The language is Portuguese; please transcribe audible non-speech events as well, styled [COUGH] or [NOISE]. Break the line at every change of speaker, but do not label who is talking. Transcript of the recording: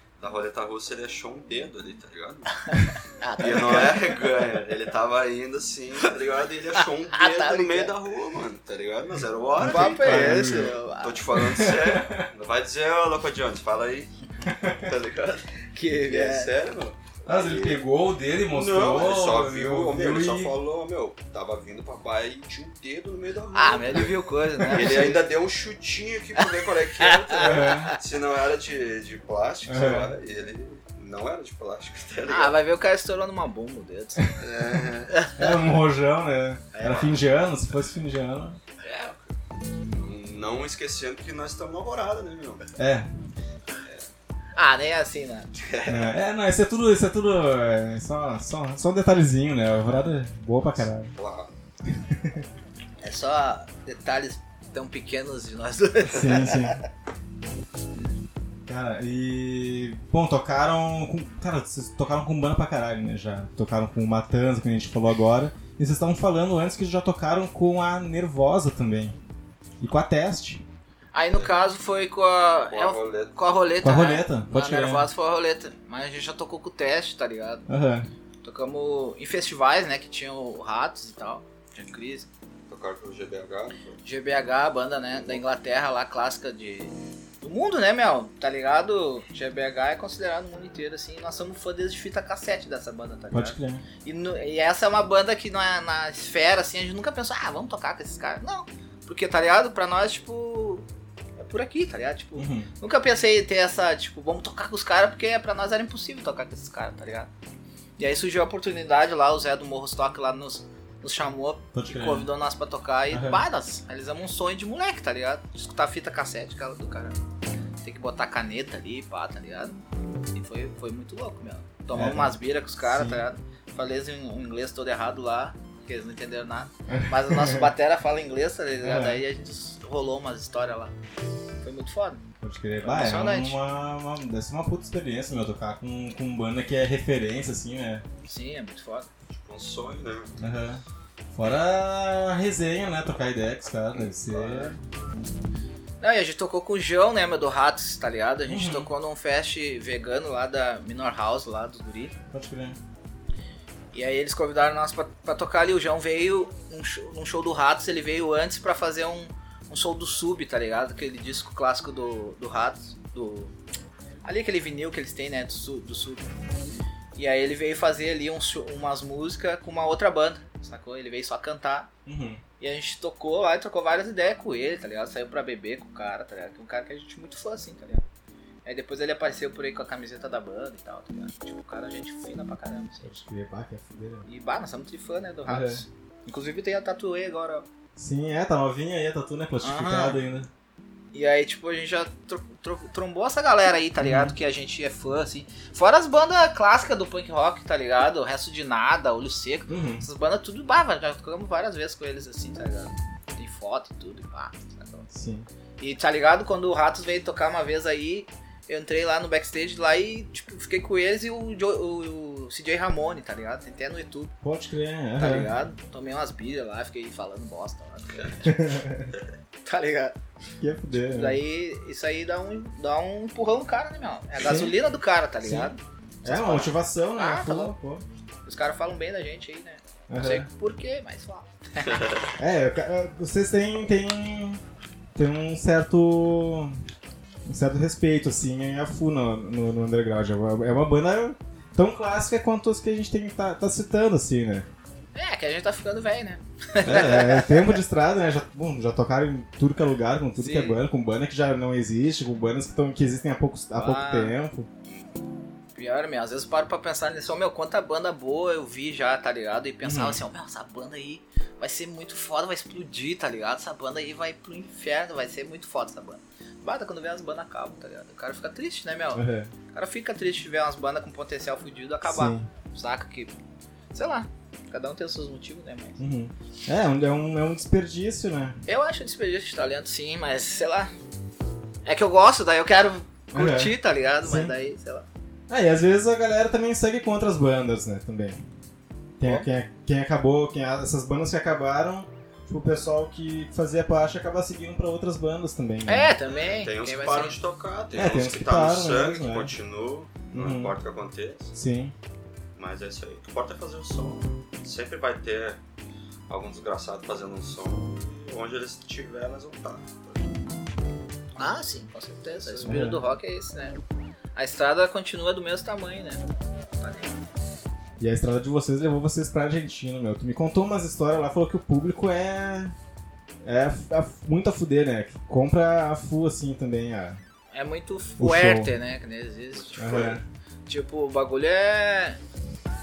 da roleta russa, ele achou um dedo ali, tá ligado?
Ah, tá
E não é reganha, ele tava indo assim, tá ligado? E ele achou um
[LAUGHS] Ah, tá
dedo no meio da
ligado.
rua, mano, tá ligado? Mas era o
Que
hora.
papo
cara.
é esse?
Tô te falando sério. Não vai dizer, ô Loco Jones,
[LAUGHS]
fala aí. Tá ligado?
Que
Ele é sério, mano.
Mas ele pegou o dele e mostrou.
Não, ele só
eu
viu, ô, meu, ele
vi
só
e-
falou, ô, meu, tava vindo papai e tinha um dedo no meio da rua.
Ah, mas ele viu coisa, né?
Ele ainda deu um chutinho aqui pra ver qual é que era. tá ligado? Se não era de, de plástico, sei lá, e ele não era de plástico, tá
Ah,
ligado?
vai ver o cara estourando uma bomba, o dedo.
É,
Era um rojão, né? Era fim de ano, se fosse fim de ano.
não esquecendo que nós estamos namorada, né, meu?
É.
Ah, nem assim, né?
É, é, não, isso é tudo. Isso é tudo. É, só, só, só um detalhezinho, né? A alvorada é boa pra caralho.
Claro.
É só detalhes tão pequenos de nós dois.
Sim, sim. Cara, e. Bom, tocaram. Com, cara, vocês tocaram com banda pra caralho, né? Já tocaram com o Matanza, que a gente falou agora. E vocês estavam falando antes que já tocaram com a Nervosa também. E com a Teste.
Aí no caso foi com a.
Com
é
a
o-
roleta.
com a roleta.
Com a
né?
roleta, pode
a
crer.
nervosa foi a roleta. Mas a gente já tocou com o teste, tá ligado?
Aham.
Tocamos em festivais, né? Que tinham o ratos e tal. Tinha crise.
Tocaram com o GBH.
GBH, a banda, né? Da Inglaterra lá, clássica de. Do mundo, né, Mel? Tá ligado? GBH é considerado no mundo inteiro, assim. Nós somos fã desde fita cassete dessa banda, tá ligado?
Pode crer.
E, nu- e essa é uma banda que na, na esfera, assim, a gente nunca pensou, ah, vamos tocar com esses caras. Não. Porque, tá ligado? Pra nós, tipo. É por aqui, tá ligado? Tipo,
Uhum.
nunca pensei em ter essa, tipo, vamos tocar com os caras, porque pra nós era impossível tocar com esses caras, tá ligado? E aí surgiu a oportunidade lá, o Zé do Morro Stock lá nos, nos chamou,
Pode crer.
convidou nós pra tocar e,
É. Aham.
pá, nós realizamos um sonho de moleque, tá ligado? De escutar fita cassete, cara, do cara. Tem que botar caneta ali, pá, tá ligado? E foi, foi muito louco mesmo. Tomamos
É.
umas biras com os caras,
Sim.
tá ligado? Falei em- um inglês todo errado lá, porque eles não entenderam
[LAUGHS]
nada. Mas o nosso batera fala inglês, tá ligado?
É.
Aí a gente rolou umas histórias lá. Foi muito foda.
Pode crer. Bah, é
Emocionante.
uma, uma, deve ser uma puta experiência, meu, tocar com, com banda que é referência, assim, né?
Sim, é muito foda.
Tipo um sonho, né?
Aham. Fora a resenha, né? Tocar ideia com os caras, deve ser.
Não, e a gente tocou com o João, né, meu, do Ratos, tá ligado? A gente
Uhum.
tocou num fest vegano lá da Minor House, lá do Guri.
Pode crer.
E aí eles convidaram nós pra, pra tocar ali. O João veio num show, num show do Ratos, ele veio antes pra fazer um, um show do Sub, tá ligado? Aquele disco clássico do, do Ratos, do... Ali aquele vinil que eles têm, né, do Sub. Do Sub. E aí ele veio fazer ali um show- umas músicas com uma outra banda, sacou? Ele veio só cantar.
Uhum.
E a gente tocou lá e trocou várias ideias com ele, tá ligado? Saiu pra beber com o cara, tá ligado? Que é um cara que a gente é muito fã, assim, tá ligado? Aí depois ele apareceu por aí com a camiseta da banda e tal, tá ligado? Tipo, o cara a gente fina pra caramba, assim.
Pode crer. Bah, que é fuder, né?
E bah, nós somos de fã, né, do Ratos. Inclusive tem a tatuei agora, ó.
Sim, é, tá novinha aí, tá tudo, né? Plastificado
Ah.
ainda.
E aí, tipo, a gente já tro- tro- trombou essa galera aí, tá ligado? Que a gente é fã, assim. Fora as bandas clássicas do punk rock, tá ligado? O resto de nada, olho seco.
Uhum.
Essas bandas tudo, bah, já tocamos várias vezes com eles, assim, tá ligado? Tem foto e tudo, e pá, tá
Sim.
E tá ligado? Quando o Ratos veio tocar uma vez aí, eu entrei lá no backstage lá e, tipo, fiquei com eles e o, Jo- o, o CJ Ramone, tá ligado? Tem até no YouTube,
Pode crer.
tá
aham.
ligado? Tomei umas bilhas lá, fiquei falando bosta lá. tá ligado? Tá ligado? [LAUGHS]
Que é fuder. né?
Daí, isso aí dá um, dá um empurrão no cara, né, meu? É a gasolina do cara, tá
Sim.
ligado?
É uma motivação, né?
Ah,
Pô,
tá louco.
pô.
Os caras falam bem da gente aí, né? Não
Aham.
sei por quê, mas fala.
É, eu ca- eu- vocês têm, têm, têm um certo. um certo respeito, assim, a Fu no, no, no Underground. É uma, é uma banda tão clássica quanto as que a gente tem, tá, tá citando, assim, né?
É, que a gente tá ficando velho, né?
É, é tempo de estrada, né? Já, bom, já tocaram em tudo que é lugar, com tudo que é
Sim.
banda, com banda que já não existe, com bandas que, tão, que existem há pouco, há pouco
Ah.
tempo.
Pior, meu, às vezes eu paro pra pensar nisso, ó, meu, quanta banda boa eu vi já, tá ligado? E pensava
Uhum.
assim, ó, meu, essa banda aí vai ser muito foda, vai explodir, tá ligado? Essa banda aí vai pro inferno, vai ser muito foda essa banda. Bata quando vê as bandas acabam, tá ligado? O cara fica triste, né, meu?
Aham.
O cara fica triste de ver umas bandas com potencial fudido acabar.
Sim.
Saca que, sei lá, cada um tem os seus motivos, né, mas...
Uhum. É, um- é, um, é um desperdício, né?
Eu acho desperdício de talento, sim, mas sei lá. É que eu gosto, daí eu quero curtir,
É.
tá ligado?
Sim.
Mas daí, sei lá.
Ah, e às vezes a galera também segue com outras bandas, né? Também. Quem,
Ó.
quem, quem acabou, quem, essas bandas que acabaram tipo, o pessoal que fazia parte acaba seguindo pra outras bandas também. né?
É, também.
Tem uns
quem
que
vai
param
ser?
de tocar, tem
É,
uns que, tá
param
no sangue,
mesmo,
que
é.
continuam,
Uhum.
não importa o que aconteça.
Sim.
Mas é isso aí. O que importa é fazer o som. Sempre vai ter algum desgraçado fazendo um som. E onde eles estiver, tá. nós vamos estar.
Ah, sim, com certeza. O
Sim.
espírito
É.
do rock é esse, né? A estrada continua do mesmo tamanho, né?
E a estrada de vocês levou vocês pra Argentina, meu. Tu me contou umas histórias lá, falou que o público é. É f- a f- muito a fuder, né? Que compra a full assim também, a.
É muito fuerte, né? Que nem existe. Tipo,
É.
Aham.
tipo, o bagulho é.